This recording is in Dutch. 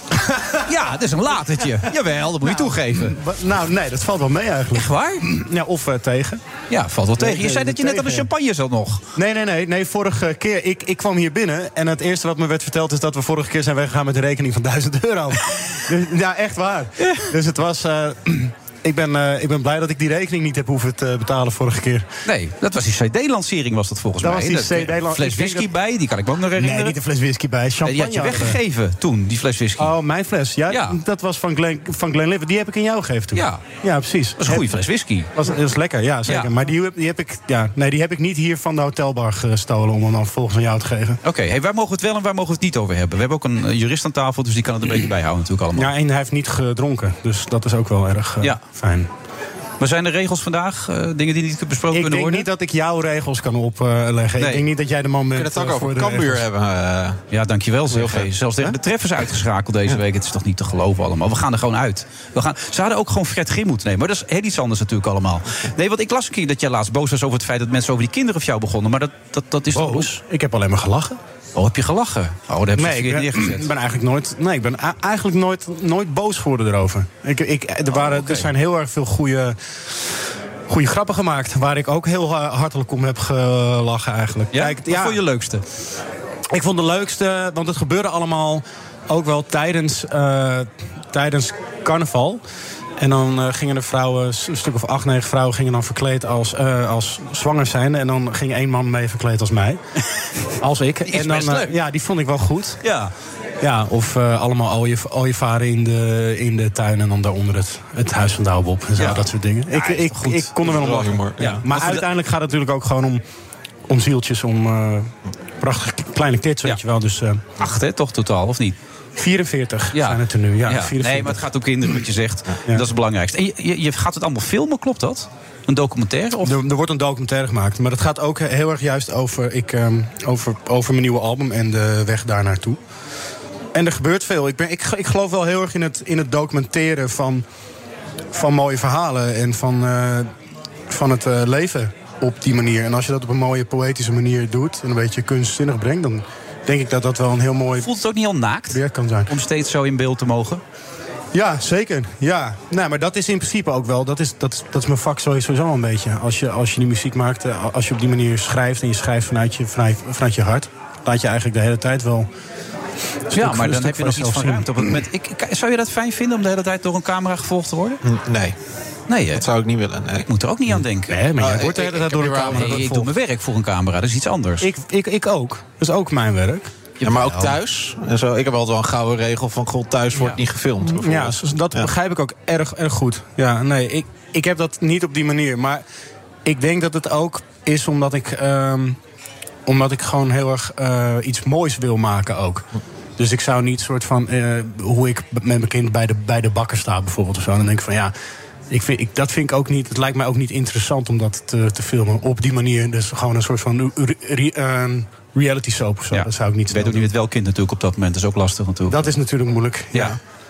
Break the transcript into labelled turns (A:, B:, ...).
A: ja, het is een latertje. Jawel, dat moet je toegeven.
B: Wa- Nou, nee, dat valt wel mee eigenlijk.
A: Echt waar?
B: Ja, of eh, tegen.
A: Ja, valt wel tegen. Je zei dat je net aan de champagne zat nog.
B: Nee, nee, nee. nee vorige keer, ik, ik kwam hier binnen en het eerste wat me werd verteld is dat we vorige keer zijn weggegaan met een rekening van 1000 euro. dus, ja, echt waar. Dus het was. eh, Ik ben, eh, ik ben blij dat ik die rekening niet heb hoeven te betalen vorige keer.
A: Nee, dat was die CD-lancering was dat volgens
B: Dat
A: mij.
B: was die
A: eh,
B: CD-lan-
A: fles whisky
B: dat-
A: bij, die kan ik me ook nog herinneren.
B: Nee, niet een fles whisky bij.
A: Nee,
B: Champagne.
A: die had je weggegeven toen, die fles whisky.
B: Oh, mijn fles. Ja, dat was van Glen, van Glenlivet. Die heb ik aan jou gegeven toen.
A: Ja.
B: ja precies.
A: Dat is een goede fles whisky.
B: Was, dat is lekker, ja, zeker.
A: Ja.
B: Maar die, heb- die, heb ik, ja, nee, die heb ik niet hier van de hotelbar gestolen... om hem dan vervolgens aan jou te geven.
A: Oké, hey, waar mogen we het wel en waar mogen we het niet over hebben? We hebben ook een eh, jurist aan tafel, dus die kan het een beetje bijhouden natuurlijk allemaal.
B: Ja, en hij heeft niet gedronken. Dus dat is ook wel erg eh,
A: Ja.
B: Fijn.
A: Maar zijn er regels vandaag? eh, dingen die niet besproken
B: Ik
A: kunnen
B: denk
A: worden?
B: niet dat ik jouw regels kan opleggen.
A: Nee.
B: Ik denk niet dat jij de man bent
C: kunnen het ook
B: eh,
C: over
B: de
C: Cambuur
B: regels.
C: hebben. eh.
A: Ja, dankjewel. Hey, zelfs tegen de treffers uitgeschakeld deze week. Het is toch niet te geloven allemaal. We gaan er gewoon uit. We gaan, ze hadden ook gewoon Fred Grim moeten nemen. Maar dat is heel iets anders natuurlijk allemaal. Nee, want ik las een keer dat jij laatst boos was over het feit... dat mensen over die kinderen van jou begonnen. Maar dat, dat, dat is toch...
B: Boos? Ik heb alleen maar gelachen.
A: Oh, heb je gelachen? Oh, dat heb je
B: Nee, ik ben,
A: neergezet.
B: ik ben eigenlijk nooit, nee, ik ben eigenlijk nooit, nooit boos geworden erover. Ik, ik, er, waren, er zijn heel erg veel goede, goede grappen gemaakt. Waar ik ook heel hartelijk om heb gelachen eigenlijk.
A: Ja?
B: Kijk,
A: Wat vond je leukste?
B: Ik vond de leukste, want het gebeurde allemaal ook wel tijdens, eh, tijdens carnaval. En dan eh, gingen de vrouwen, een stuk of acht, negen vrouwen... gingen dan verkleed als, eh, als zwanger zijn. En dan ging één man mee verkleed als mij. als ik.
A: is
B: en dan,
A: best
B: eh, ja, die vond ik wel goed.
A: Ja.
B: Ja, of allemaal ooievaren in de, in de tuin... en dan daaronder het, het huis van Douwbob en zo,
A: Ja.
B: dat soort dingen.
A: Ja,
B: ik, ik,
A: goed?
B: ik kon er wel om lachen. Ja.
C: ja.
B: Maar
A: de-
B: uiteindelijk gaat het natuurlijk ook gewoon om, om zieltjes... om prachtige kleine kids, weet je wel. Dus
A: Acht, hè, toch totaal, of niet?
B: 44
A: Ja.
B: zijn het er nu. Ja,
A: Ja.
B: 44.
A: Nee, maar het gaat om kinderen, wat je zegt.
B: Ja.
A: Dat is het belangrijkste. En je, je, je gaat het allemaal filmen, klopt dat? Een documentaire? Of?
B: Er, er wordt een documentaire gemaakt. Maar het gaat ook heel erg juist over, ik, ehm, over, over mijn nieuwe album en de weg daar naartoe. En er gebeurt veel. Ik, ben, ik, ik geloof wel heel erg in het, in het documenteren van, van mooie verhalen en van, eh, van het eh, leven op die manier. En als je dat op een mooie poëtische manier doet en een beetje kunstzinnig brengt, dan denk ik dat dat wel een heel mooi
A: Voelt het ook niet al naakt?
B: kan zijn.
A: Om steeds zo in beeld te mogen?
B: Ja, zeker. Ja. Nou, maar dat is in principe ook wel. Dat is, dat is, dat is mijn vak sowieso wel een beetje. Als je, als je die muziek maakt, eh, als je op die manier schrijft en je schrijft vanuit je, vanuit, vanuit je hart, laat je eigenlijk de hele tijd wel. stuk
A: Ja, maar dan heb je nog iets van ruimte op het moment. Ik- zou je dat fijn vinden om de hele tijd door een camera gevolgd te worden?
C: Nee,
A: Nee,
C: dat zou ik niet willen. Nee.
A: Ik moet er ook niet aan denken.
B: Nee, maar
C: Oh,
B: jij wordt de hele tijd door
C: wel-
B: camera
A: Nee, ik doe mijn werk voor een camera, dat is iets anders.
B: Ik, ik, ik ook. Dat is ook mijn werk.
C: Ja, maar ook thuis. En zo. Ik heb altijd wel een gouden regel van... God, thuis wordt
A: Ja.
C: niet gefilmd.
B: Ja, dus dat
C: Ja.
B: begrijp ik ook erg, erg goed. Ja, nee, ik, ik heb dat niet op die manier. Maar ik denk dat het ook is omdat ik, ehm, omdat ik gewoon heel erg eh, iets moois wil maken ook. Dus ik zou niet soort van eh, hoe ik met mijn kind bij de, bij de bakker sta bijvoorbeeld of zo. Dan denk ik van ja, ik vind, ik, dat vind ik ook niet. Het lijkt mij ook niet interessant om dat te, te filmen op die manier. Dus gewoon een soort van re- re- ehm, reality soap of zo.
A: Ja.
B: Dat zou ik niet
A: Ik weet ook niet met welk kind natuurlijk op dat moment. Dat is ook lastig natuurlijk.
B: Dat is natuurlijk moeilijk.
A: ja.
B: Ja.